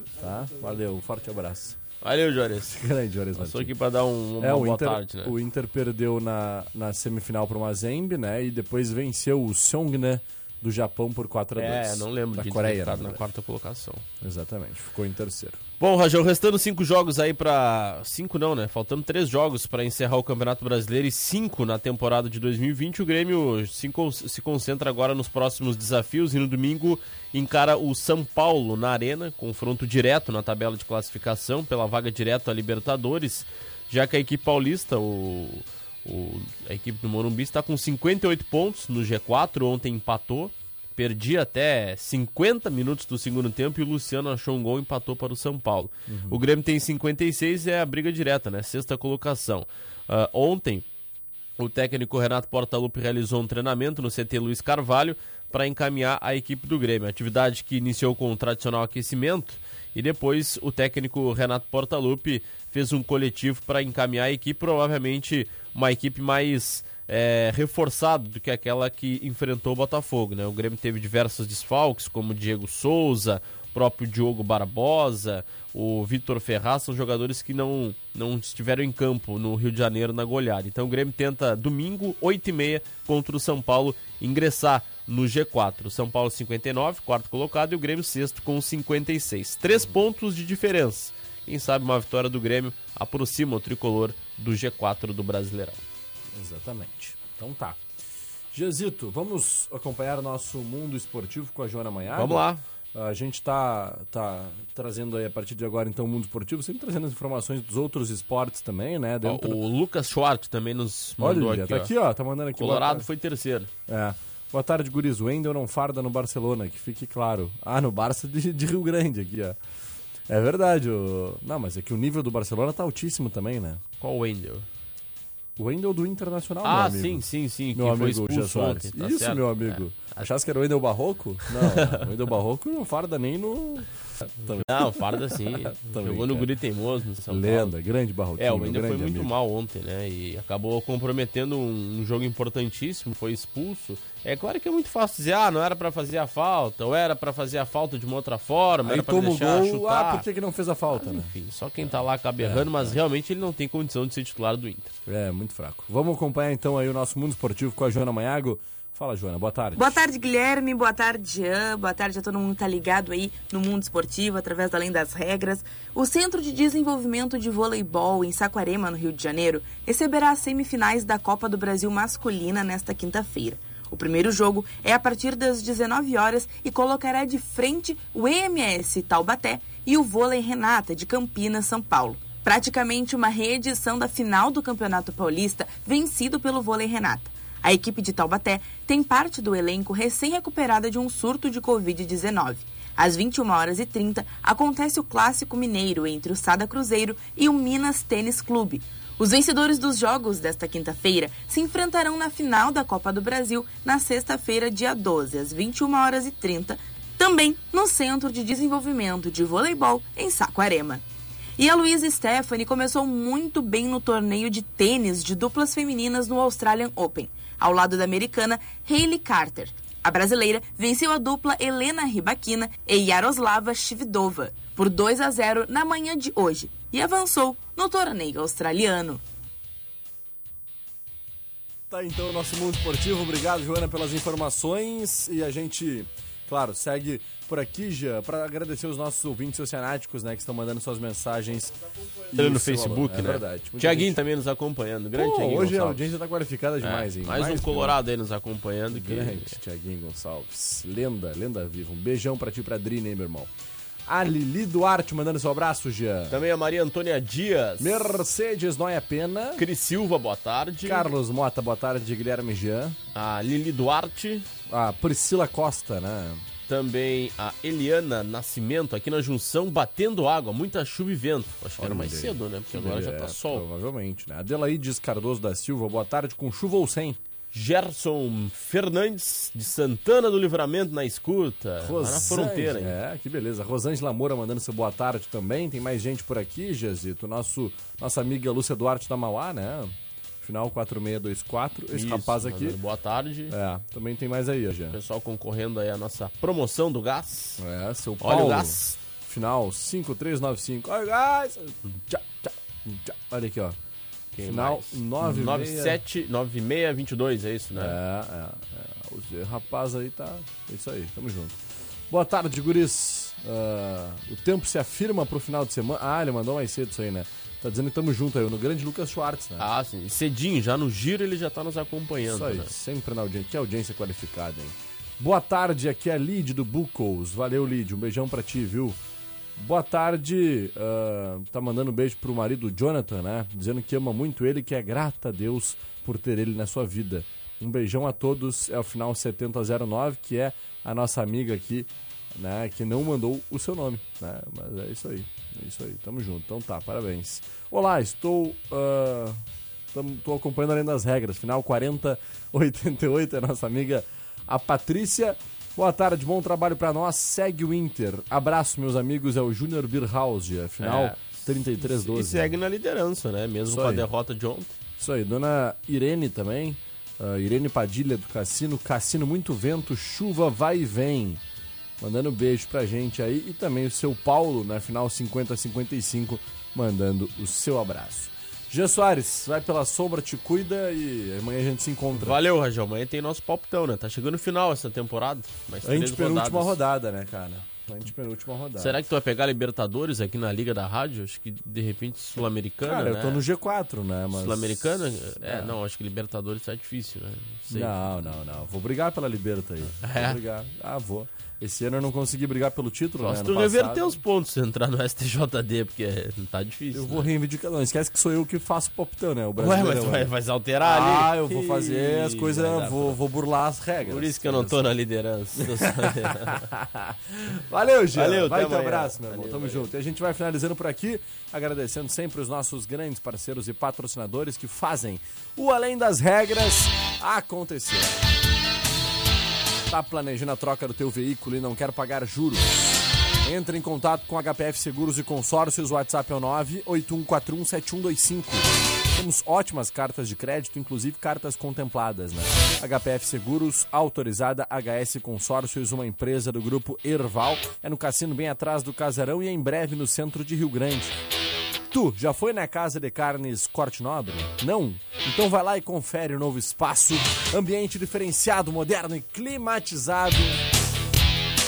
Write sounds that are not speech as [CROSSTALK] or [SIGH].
Tá? Valeu, um forte abraço. Valeu, Juarez. [LAUGHS] Grande, Juarez Passou aqui pra dar um, uma É, o boa Inter, tarde, né? o Inter perdeu na, na semifinal pro Mazembe, né? E depois venceu o Seongna do Japão por 4 a 2 É, não lembro da de Coreia, na na verdade. quarta colocação. Exatamente, ficou em terceiro. Bom, Rajão, restando cinco jogos aí pra. Cinco não, né? Faltando três jogos pra encerrar o Campeonato Brasileiro e cinco na temporada de 2020. O Grêmio se concentra agora nos próximos desafios e no domingo encara o São Paulo na Arena, confronto direto na tabela de classificação pela vaga direta à Libertadores, já que a equipe paulista, o, o- a equipe do Morumbi, está com 58 pontos no G4, ontem empatou. Perdi até 50 minutos do segundo tempo e o Luciano achou um gol e empatou para o São Paulo. O Grêmio tem 56 e é a briga direta, né? Sexta colocação. Ah, ontem, o técnico Renato Portaluppi realizou um treinamento no CT Luiz Carvalho para encaminhar a equipe do Grêmio. Atividade que iniciou com o tradicional aquecimento e depois o técnico Renato Portaluppi fez um coletivo para encaminhar a equipe, provavelmente uma equipe mais é, reforçada do que aquela que enfrentou o Botafogo. Né? O Grêmio teve diversos desfalques, como Diego Souza, próprio Diogo Barbosa, o Vitor Ferraz, são jogadores que não, não estiveram em campo no Rio de Janeiro na goleada. Então o Grêmio tenta domingo, 8h30, contra o São Paulo, ingressar no G4. O São Paulo 59, quarto colocado, e o Grêmio sexto com 56. Três pontos de diferença. Quem sabe uma vitória do Grêmio aproxima o tricolor do G4 do Brasileirão. Exatamente. Então tá. Jezito, vamos acompanhar o nosso mundo esportivo com a Joana Manhã? Vamos lá. A gente tá, tá trazendo aí a partir de agora então o mundo esportivo, sempre trazendo as informações dos outros esportes também, né? Dentro... O Lucas Schwartz também nos mandou Olha, aqui. tá ó. aqui, ó, tá mandando aqui. Colorado foi terceiro. É. Boa tarde, Guris. O Wendel não farda no Barcelona, que fique claro. Ah, no Barça de, de Rio Grande aqui, ó. É verdade. O... Não, mas é que o nível do Barcelona tá altíssimo também, né? Qual o Wendel? O Wendel do Internacional, meu Ah, sim, sim, sim. Meu amigo expulso Soares. ontem, tá Isso, certo. meu amigo. É. Achasse que era o Wendel Barroco? Não, [LAUGHS] o Wendel Barroco não farda nem no... Também. Não, Farda sim. [LAUGHS] Também, Jogou no cara. Guri Teimoso no São Paulo. Lenda, grande Barroquinho, É, o Wendel foi muito amigo. mal ontem, né? E acabou comprometendo um, um jogo importantíssimo, foi expulso. É claro que é muito fácil dizer, ah, não era pra fazer a falta, ou era pra fazer a falta de uma outra forma, Aí era pra toma o deixar gol, chutar. ah, por que, que não fez a falta, né? Enfim, só quem tá lá acaba errando, mas realmente ele não tem condição de ser titular do Inter. É, muito fraco. Vamos acompanhar então aí o nosso mundo esportivo com a Joana Manhago. Fala, Joana, boa tarde. Boa tarde, Guilherme. Boa tarde, Jean. Boa tarde a todo mundo que tá ligado aí no mundo esportivo, através da Além das Regras. O Centro de Desenvolvimento de Voleibol em Saquarema, no Rio de Janeiro, receberá as semifinais da Copa do Brasil Masculina nesta quinta-feira. O primeiro jogo é a partir das 19 horas e colocará de frente o EMS Taubaté e o Vôlei Renata de Campinas, São Paulo. Praticamente uma reedição da final do Campeonato Paulista, vencido pelo Vôlei Renata. A equipe de Taubaté tem parte do elenco recém-recuperada de um surto de Covid-19. Às 21 horas e 30 acontece o clássico mineiro entre o Sada Cruzeiro e o Minas Tênis Clube. Os vencedores dos jogos desta quinta-feira se enfrentarão na final da Copa do Brasil na sexta-feira, dia 12, às 21 horas e 30, também no Centro de Desenvolvimento de Voleibol em Saquarema. E a Luísa Stephanie começou muito bem no torneio de tênis de duplas femininas no Australian Open, ao lado da americana Hayley Carter. A brasileira venceu a dupla Helena Ribaquina e Yaroslava Shvidova por 2 a 0 na manhã de hoje e avançou no torneio australiano. Tá então o nosso mundo esportivo. Obrigado, Joana, pelas informações. E a gente, claro, segue por aqui, já, para agradecer os nossos ouvintes oceanáticos, né, que estão mandando suas mensagens. E no o seu Facebook, valor. né? É verdade. Muita Tiaguinho gente- também nos acompanhando. Grande Pô, Tiaguinho hoje a Gonçalves. audiência tá qualificada demais, É, hein? mais um que Colorado aí nos acompanhando. Que... Grande Tiaguinho Gonçalves. Lenda, lenda viva. Um beijão pra ti e pra Drina, hein, meu irmão. A Lili Duarte mandando seu abraço, Jean. Também a Maria Antônia Dias. Mercedes Noia Pena. Cris Silva, boa tarde. Carlos Mota, boa tarde. Guilherme Jean. A Lili Duarte. A Priscila Costa, né? Também a Eliana Nascimento, aqui na junção, batendo água, muita chuva e vento. Acho que era Olha mais aí. cedo, né? Porque agora já tá sol. Provavelmente, né? Adelaídes Cardoso da Silva, boa tarde, com chuva ou sem? Gerson Fernandes de Santana do Livramento na escuta. Lá na fronteira, hein? É, que beleza. Rosângela Moura mandando seu boa tarde também. Tem mais gente por aqui, Jezito. Nosso, nossa amiga Lúcia Duarte da Mauá, né? Final 4624. Esse Isso, rapaz aqui. mandando Boa tarde. É, também tem mais aí, Jean. Pessoal concorrendo aí à nossa promoção do gás. É, seu Olha Paulo. o gás. Final 5395. Olha o gás. Tchá, tchá, tchá. Olha aqui, ó. Quem Final mais? 96. 97 9622, é isso, né? É, é, é. O rapaz aí tá. É isso aí, tamo junto. Boa tarde, guris. Ah, o tempo se afirma pro final de semana. Ah, ele mandou mais cedo isso aí, né? Tá dizendo que tamo junto aí, no grande Lucas Schwartz, né? Ah, sim. Cedinho, já no giro ele já tá nos acompanhando. Isso aí, né? sempre na audiência. Que audiência qualificada, hein? Boa tarde, aqui é a Lid do Bucos. Valeu, Lid. Um beijão pra ti, viu? Boa tarde. ah, tá mandando um beijo pro marido Jonathan, né? Dizendo que ama muito ele que é grata a Deus por ter ele na sua vida. Um beijão a todos. É o final 7009, que é a nossa amiga aqui, né? Que não mandou o seu nome, né? Mas é isso aí. É isso aí. Tamo junto. Então tá, parabéns. Olá, estou. ah, Estou acompanhando além das regras. Final 4088 é nossa amiga a Patrícia. Boa tarde, bom trabalho pra nós. Segue o Inter. Abraço, meus amigos. É o Júnior Birhauser. Final É. 3312. E segue na liderança, né? Mesmo Isso com a aí. derrota de ontem. Isso aí, dona Irene também. ah, Irene Padilha do Cassino. Cassino, muito vento, chuva, vai e vem. Mandando um beijo pra gente aí. E também o seu Paulo, na final 5055, mandando o seu abraço. Gia Soares, vai pela sombra, te cuida e amanhã a gente se encontra. Valeu, Rajão. Amanhã tem nosso palpitão, né? Tá chegando o final essa temporada. Mais Antepenúltima rodada, né, cara? Antepenúltima rodada. Será que tu vai pegar Libertadores aqui na Liga da Rádio? Acho que de repente Sul-Americana, Cara, né? eu tô no G4, né? Mas... Sul-Americana? É, não, acho que Libertadores tá difícil, né? Sei. Não, não, não. Vou brigar pela Liberta aí. É? [LAUGHS] Vou brigar. Ah, vou. Esse ano eu não consegui brigar pelo título, Só né? se tu reverter passado. os pontos e entrar no [LAUGHS] STJD, porque tá difícil. Eu né? vou reivindicar. Não, esquece que sou eu que faço palpitão, né? O Ué, mas vai, vai alterar ali. Ah, eu vou fazer as coisas, vou, pra- vou burlar as regras. Por isso que eu não tô na liderança. [LAUGHS] [LAUGHS] Valeu, Jean. Valeu, vai até amanhã. abraço, meu irmão. Valeu, Tamo valeu. junto. E a gente vai finalizando por aqui, agradecendo sempre os nossos grandes parceiros e patrocinadores que fazem o Além das Regras acontecer. Tá planejando a troca do teu veículo e não quer pagar juros? Entre em contato com HPF Seguros e Consórcios, o WhatsApp é o 981417125. Temos ótimas cartas de crédito, inclusive cartas contempladas, né? HPF Seguros, autorizada HS Consórcios, uma empresa do grupo Erval. É no cassino bem atrás do Casarão e em breve no centro de Rio Grande. Tu, já foi na Casa de Carnes Corte Nobre? Não? Então vai lá e confere o novo espaço, ambiente diferenciado, moderno e climatizado.